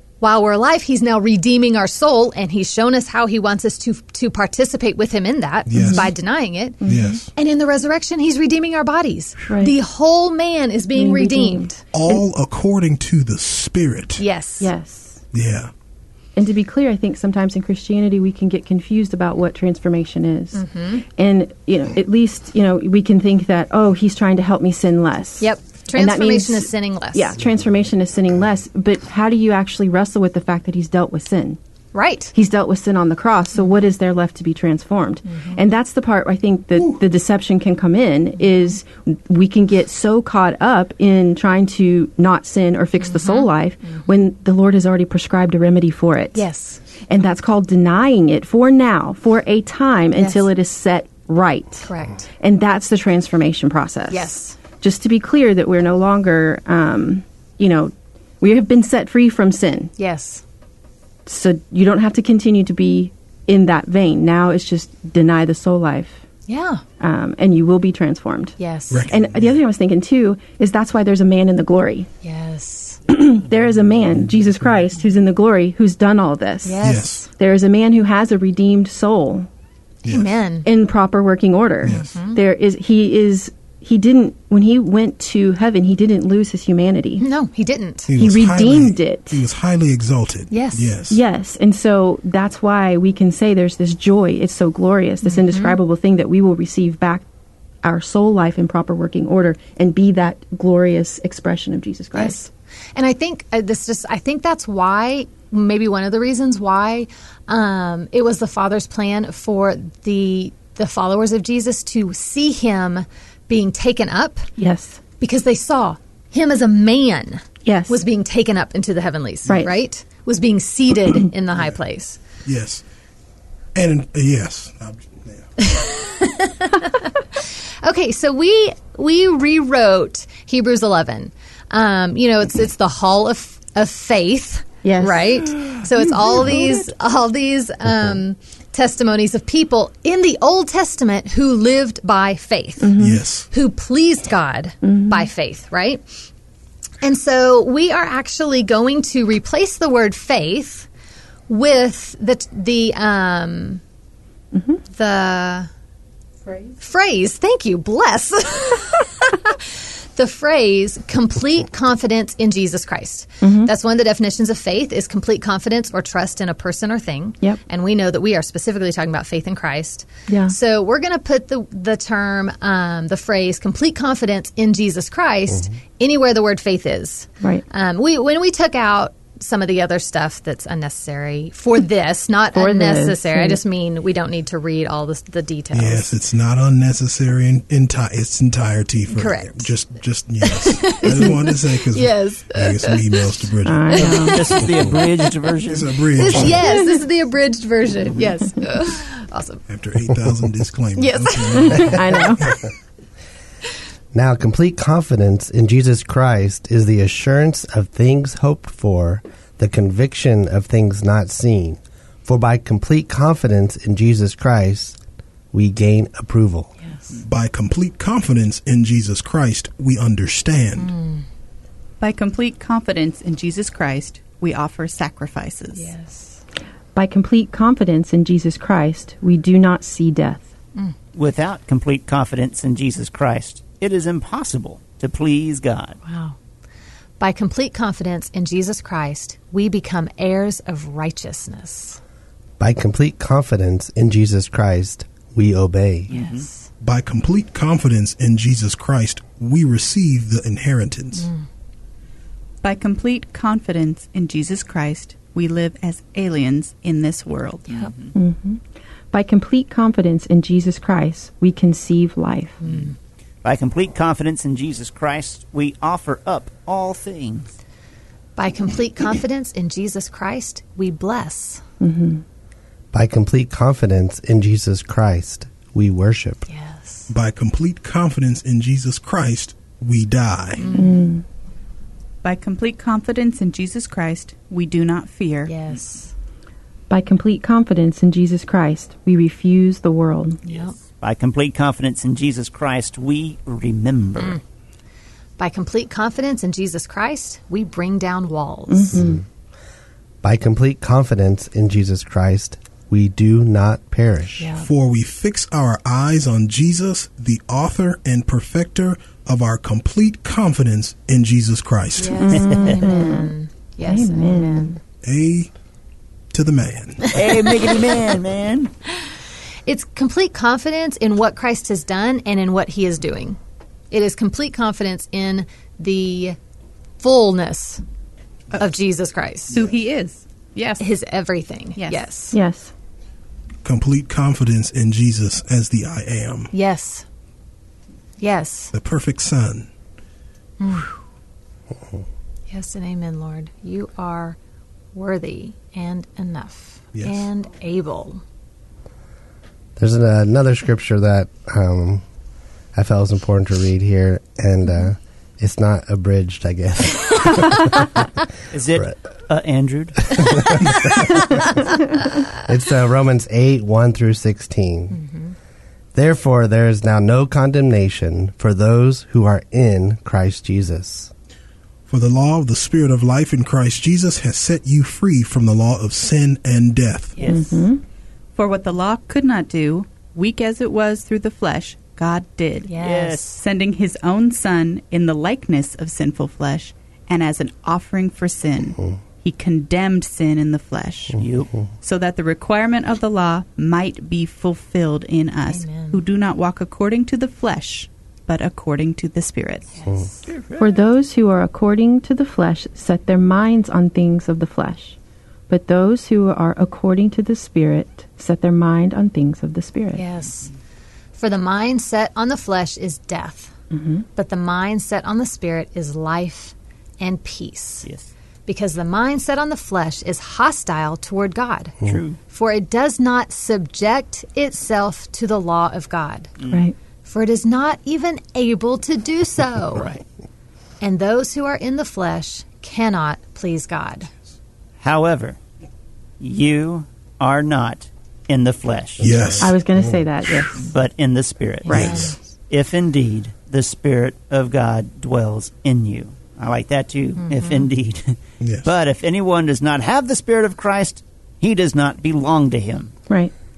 while we're alive, he's now redeeming our soul, and he's shown us how he wants us to to participate with him in that Yes. by denying it. Yes. And in the resurrection, he's redeeming our bodies. Right. The whole man is being redeemed. All according to the Spirit. Yes. Yes. Yeah. And to be clear, I think sometimes in Christianity we can get confused about what transformation is. Mm-hmm. And, you know, at least, you know, we can think that, oh, he's trying to help me sin less. Yep. And that means- Transformation is sinning less. Yeah, transformation is sinning less. But how do you actually wrestle with the fact that he's dealt with sin? Right. He's dealt with sin on the cross, so what is there left to be transformed? Mm-hmm. And that's the part I think that the deception can come in is we can get so caught up in trying to not sin or fix the Mm-hmm. soul life when the Lord has already prescribed a remedy for it. Yes. And that's called denying it for now, for a time until it is set right. Correct. And that's the transformation process. Yes. Just to be clear that we're no longer, um, you know, we have been set free from sin. Yes. So you don't have to continue to be in that vein. Now it's just deny the soul life Yeah. um, and you will be transformed. Yes. Right. And the other thing I was thinking too is that's why there's a man in the glory. Yes. There is a man, Jesus Christ, who's in the glory, who's done all this. Yes. There is a man who has a redeemed soul Yes. Amen. in proper working order. There is he is he didn't when he went to heaven, he didn't lose his humanity. No, he didn't. He was highly- redeemed it. He was highly exalted. Yes. Yes. Yes, and so that's why we can say there's this joy. It's so glorious, this indescribable thing that we will receive back our soul life in proper working order and be that glorious expression of Jesus Yes. Christ. And I think uh, this just I think that's why maybe one of the reasons why um, it was the Father's plan for the the followers of Jesus to see him being taken up Yes. because they saw him as a man Yes. was being taken up into the heavenlies Right. right was being seated in the high place Yes. And uh, yes. I- yeah. Okay, so we we rewrote Hebrews 11. Um, you know, it's it's the hall of of faith, Yes. right? So it's all these all these um, testimonies of people in the Old Testament who lived by faith, Yes. who pleased God by faith, right? And so we are actually going to replace the word faith with the the um, the phrase. Thank you. Bless. the phrase complete confidence in Jesus Christ. That's one of the definitions of faith is complete confidence or trust in a person or thing. Yep. And we know that we are specifically talking about faith in Christ. Yeah. So we're going to put the the term um, the phrase complete confidence in Jesus Christ anywhere the word faith is. Right. Um, we when we took out some of the other stuff that's unnecessary for this, not For this, unnecessary. I right. just mean we don't need to read all this, the details. Yes, it's not unnecessary in, enti- its entirety. For Correct. Just, just yes. I just wanted to say because Yes. I get some emails to Bridget. I know. This is the abridged It's version. a bridge yes, this is the abridged version. Yes. awesome. after eight thousand disclaimers. Yes. Okay. I know. Now, complete confidence in Jesus Christ is the assurance of things hoped for, the conviction of things not seen. For by complete confidence in Jesus Christ, we gain approval. By complete confidence in Jesus Christ, we understand. By complete confidence in Jesus Christ, we offer sacrifices. Yes. By complete confidence in Jesus Christ, we do not see death. Without complete confidence in Jesus Christ, it is impossible to please God. Wow. By complete confidence in Jesus Christ, we become heirs of righteousness. By complete confidence in Jesus Christ, we obey. Mm-hmm. Yes. By complete confidence in Jesus Christ, we receive the inheritance. By complete confidence in Jesus Christ, we live as aliens in this world. By complete confidence in Jesus Christ, we conceive life. By complete confidence in Jesus Christ, we offer up all things. By complete confidence in Jesus Christ, we bless. By complete confidence in Jesus Christ, we worship. Yes. By complete confidence in Jesus Christ, we die. By complete confidence in Jesus Christ, we do not fear. Yes. By complete confidence in Jesus Christ, we refuse the world. Yep. By complete confidence in Jesus Christ, we remember. By complete confidence in Jesus Christ, we bring down walls. By complete confidence in Jesus Christ, we do not perish. Yeah. For we fix our eyes on Jesus, the author and perfecter of our complete confidence in Jesus Christ. Yes. Amen. Yes. Amen. A to the man. hey, miggity man, man. It's complete confidence in what Christ has done and in what he is doing. It is complete confidence in the fullness of Jesus Christ, Uh, Who he is. Yes. his everything. Yes. Yes. Yes. Complete confidence in Jesus as the I am, Yes. Yes. the perfect Son. Yes, and amen, Lord. You are worthy and enough Yes. and able. There's an, another scripture that um, I felt was important to read here, and uh, it's not abridged, I guess. Is it Right. uh, Andrew? it's uh, Romans 8 1 through 16. Therefore, there is now no condemnation for those who are in Christ Jesus. For the law of the Spirit of life in Christ Jesus has set you free from the law of sin and death. Yes. For what the law could not do, weak as it was through the flesh, God did, Yes. sending his own Son in the likeness of sinful flesh and as an offering for sin. He condemned sin in the flesh You. so that the requirement of the law might be fulfilled in us Amen. who do not walk according to the flesh, but according to the Spirit. For those who are according to the flesh set their minds on things of the flesh, but those who are according to the Spirit set their mind on things of the Spirit. Yes. For the mind set on the flesh is death, Mm-hmm. but the mind set on the spirit is life and peace. Yes. Because the mind set on the flesh is hostile toward God. True. For it does not subject itself to the law of God, Right? for it is not even able to do so. Right. And those who are in the flesh cannot please God. However, you are not in the flesh, Yes. I was going to say that, yes. but in the spirit. Right. If indeed the spirit of God dwells in you. I like that too. Mm-hmm. If indeed. Yes. But if anyone does not have the spirit of Christ, he does not belong to him. Right.